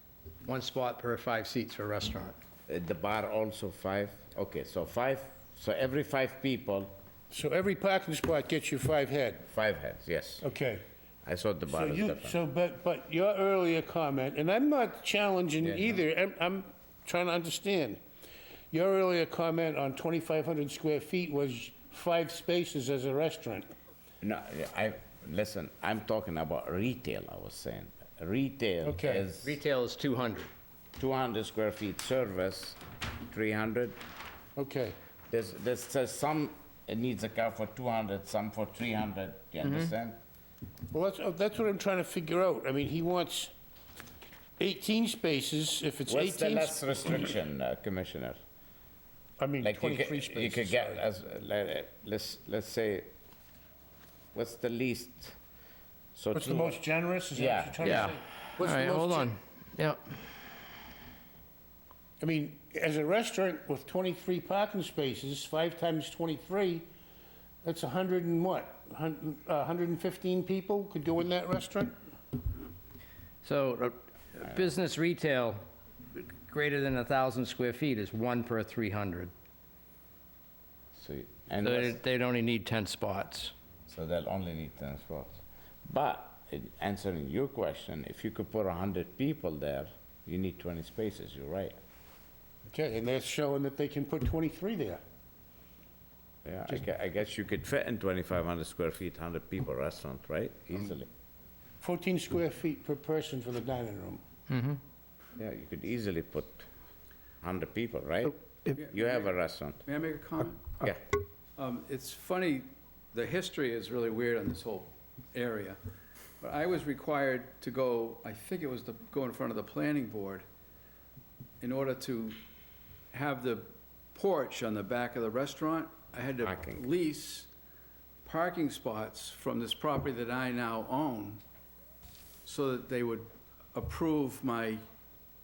One spot per five seats for a restaurant. At Uh, the bar also five? Okay, so five, so every five people, So every parking spot gets you five head. five heads, yes. Okay. I saw the So bar is you, different. so, but, but your earlier comment, and I'm not challenging Yeah, no. either, I'm, I'm trying to understand. Your earlier comment on 2,500 square feet was five spaces as a restaurant. No, I, listen, I'm talking about retail, I was saying. Retail Okay. is Retail is 200. 200 square feet service, 300. Okay, There's, there's, there's some, it needs a car for 200, some for 300, Mm-hmm. you understand? well, that's, oh, that's what I'm trying to figure out. I mean, he wants 18 spaces, if it's What's the 18, last restriction, uh, Commissioner? I mean, Like you 23 could, you could spaces. get, as, like, uh, let's, let's say, what's the least? So What's the two- most generous, is that Yeah, what you're trying to say? yeah. All What's the right, most hold gen- on. Yeah. I mean, as a restaurant with 23 parking spaces, five times 23, that's 100 and what? Hun- uh, 115 people could go in that restaurant? So uh, business retail greater than 1,000 square feet is one per 300. So you- And So what's- they- They'd only need 10 spots. So they'll only need 10 spots. But in answering your question, if you could put 100 people there, you need 20 spaces, you're right. Okay, and that's showing that they can put 23 there. Yeah, I gue- I guess you could fit in 2,500 square feet, 100 people restaurant, right? Um, Easily. 14 square feet per person for the dining room. Yeah, you could easily put 100 people, right? You have a restaurant. May I make a comment? Uh, Yeah, Um, It's funny, the history is really weird on this whole area. But I was required to go, I think it was to go in front of the planning board in order to have the porch on the back of the restaurant. I had to Parking. lease parking spots from this property that I now own so that they would approve my